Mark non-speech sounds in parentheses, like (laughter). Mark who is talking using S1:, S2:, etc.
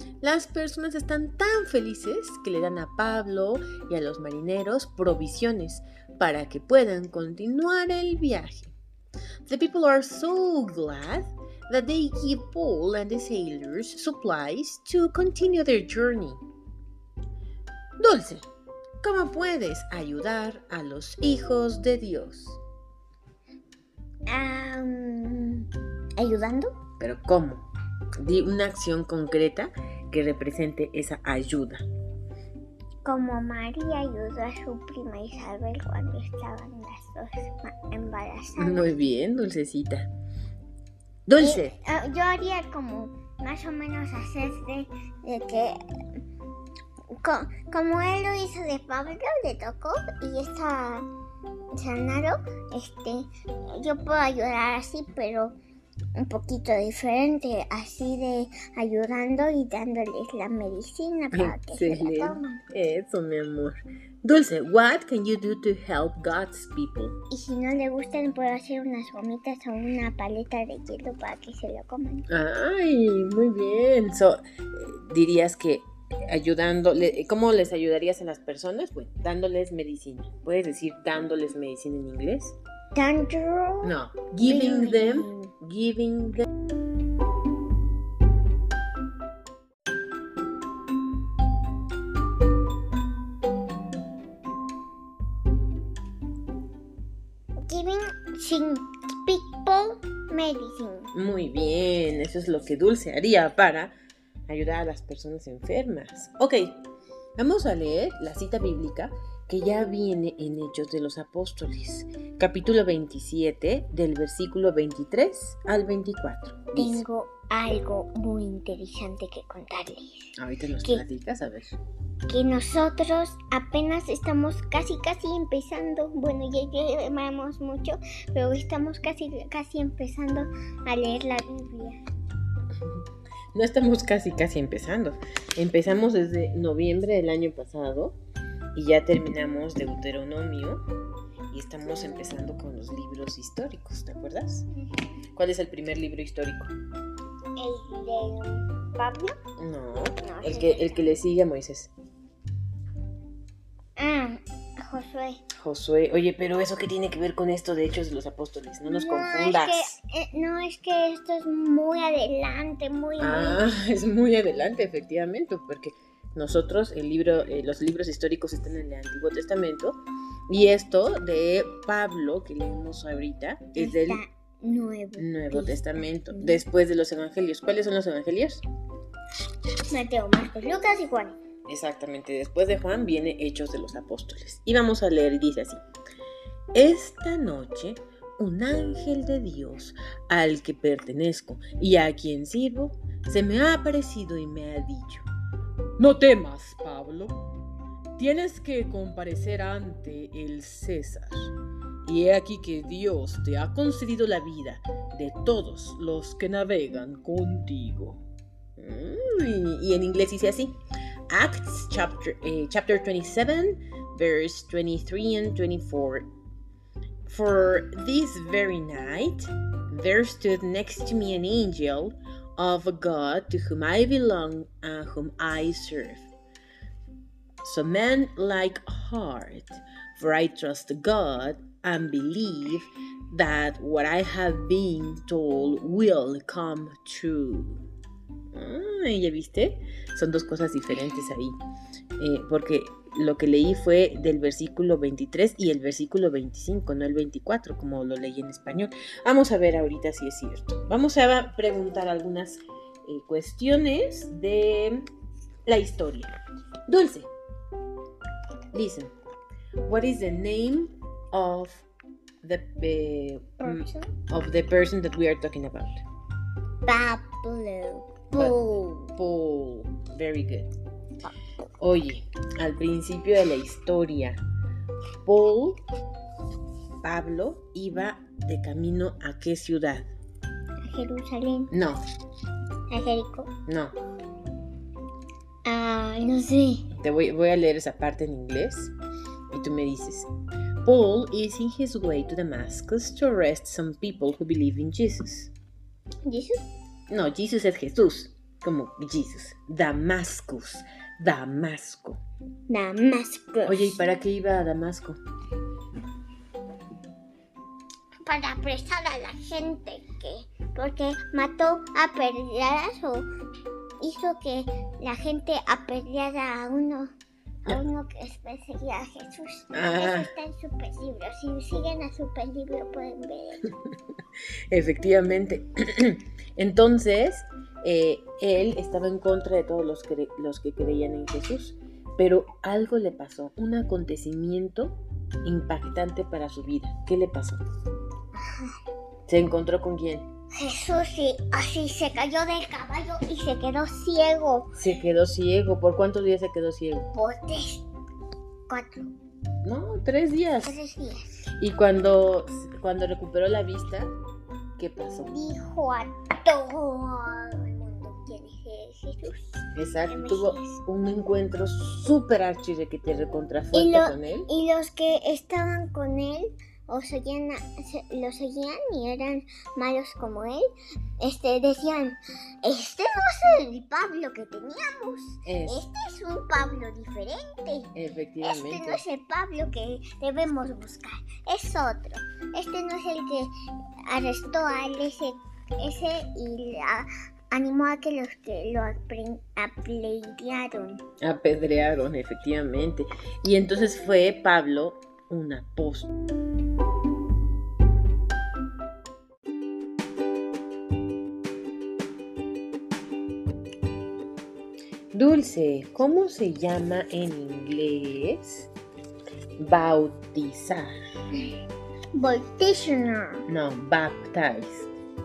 S1: Las personas están tan felices que le dan a Pablo y a los marineros provisiones para que puedan continuar el viaje. The people are so glad that they give Paul and the sailors supplies to continue their journey. Dulce, ¿cómo puedes ayudar a los hijos de Dios?
S2: Am, ¿Ayudando?
S1: Pero ¿cómo? Di una acción concreta que represente esa ayuda.
S2: Como María ayudó a su prima Isabel cuando estaban las dos embarazadas.
S1: Muy bien, dulcecita. Dulce.
S2: Eh, ah, yo haría como más o menos hacer de, de que co- como él lo hizo de Pablo, le tocó y está sanado, este, yo puedo ayudar así, pero un poquito diferente, así de ayudando y dándoles la medicina para (laughs) que se la tomen.
S1: Eso, mi amor. Dulce, what can you do to help God's people?
S2: Y si no le gustan, puedo hacer unas gomitas o una paleta de hielo para que se lo coman.
S1: Ay, muy bien. So, dirías que ayudando, ¿cómo les ayudarías a las personas? Bueno, dándoles medicina. ¿Puedes decir dándoles medicina en inglés? No, giving them, giving them.
S2: Giving people medicine.
S1: Muy bien, eso es lo que Dulce haría para ayudar a las personas enfermas. Ok, vamos a leer la cita bíblica que ya viene en Hechos de los Apóstoles, capítulo 27, del versículo 23 al 24. Dice,
S2: Tengo algo muy interesante que contarles.
S1: ahorita nos platicas, a ver.
S2: Que nosotros apenas estamos casi, casi empezando. Bueno, ya llevamos mucho, pero estamos casi, casi empezando a leer la Biblia.
S1: No estamos casi, casi empezando. Empezamos desde noviembre del año pasado y ya terminamos Deuteronomio y estamos empezando con los libros históricos, ¿te acuerdas? ¿Cuál es el primer libro histórico?
S2: El de Pablo.
S1: No,
S2: No,
S1: el que, el que le sigue a Moisés.
S2: Ah, Josué.
S1: Josué. Oye, pero eso qué tiene que ver con esto de Hechos de los Apóstoles? No nos
S2: No,
S1: confundas.
S2: Es que, eh, no, es que esto es muy adelante, muy,
S1: Ah, (laughs) es muy adelante, efectivamente, porque nosotros, el libro, eh, los libros históricos están en el Antiguo Testamento y esto de Pablo que leemos ahorita es del
S2: nuevo.
S1: Nuevo Testamento, después de los Evangelios. ¿Cuáles son los Evangelios?
S2: Mateo, Marcos, Lucas y Juan.
S1: Exactamente, después de Juan viene Hechos de los Apóstoles. Y vamos a leer, y dice así. Esta noche un ángel de Dios al que pertenezco y a quien sirvo se me ha aparecido y me ha dicho, no temas, Pablo, tienes que comparecer ante el César. Y he aquí que Dios te ha concedido la vida de todos los que navegan contigo. Mm, y en inglés dice así. Acts chapter, eh, chapter 27, verse 23 and 24. For this very night there stood next to me an angel of God to whom I belong and whom I serve. So man like heart, for I trust God and believe that what I have been told will come true. Ah, ¿ya viste? Son dos cosas diferentes ahí. Eh, porque lo que leí fue del versículo 23 y el versículo 25, no el 24, como lo leí en español. Vamos a ver ahorita si es cierto. Vamos a preguntar algunas eh, cuestiones de la historia. Dulce, listen. What is the name of the
S2: Person.
S1: of the person that we are talking about?
S2: Pablo. Paul.
S1: Paul. Very good. Oye, al principio de la historia, Paul, Pablo, iba de camino a qué ciudad?
S2: A Jerusalén.
S1: No,
S2: A Jericó.
S1: no.
S2: Ah, no sé.
S1: Te voy, voy a leer esa parte en inglés y tú me dices. Paul is in his way to Damascus to arrest some people who believe in Jesus.
S2: ¿Jesús?
S1: No, Jesus es Jesús, como Jesus. Damascus, Damasco.
S2: Damasco.
S1: Oye, ¿y para qué iba a Damasco?
S2: Para apresar a la gente que. Porque mató a peleadas o hizo que la gente apedreara a uno. A uno que perseguía a Jesús.
S1: Ah.
S2: Eso está en super libro. Si siguen a super libro pueden ver eso. (laughs)
S1: Efectivamente. (clears throat) Entonces, eh, él estaba en contra de todos los, cre- los que creían en Jesús, pero algo le pasó, un acontecimiento impactante para su vida. ¿Qué le pasó? ¿Se encontró con quién?
S2: Jesús sí, así se cayó del caballo y se quedó ciego.
S1: Se quedó ciego. ¿Por cuántos días se quedó ciego?
S2: Por tres, cuatro,
S1: No, tres días.
S2: tres días.
S1: Y cuando, cuando recuperó la vista, ¿Qué pasó?
S2: Dijo a todo el mundo quién es Jesús.
S1: Exacto, tuvo un encuentro súper archi de que te recontra
S2: Y,
S1: fuerte
S2: lo-
S1: con él.
S2: y los que estaban con él o seguían, a- lo seguían y eran malos como él, este decían, este no es el Pablo que teníamos,
S1: Es,
S2: este es un Pablo diferente. Este
S1: efectivamente.
S2: no es el Pablo que debemos buscar, es otro. Este no es el que arrestó a él, ese, ese y la- animó a que los que lo apedrearon.
S1: Apedrearon, efectivamente. Y entonces fue Pablo un apóstol. Dulce, ¿cómo se llama en inglés? Bautizar.
S2: Voltitioner.
S1: No, baptize.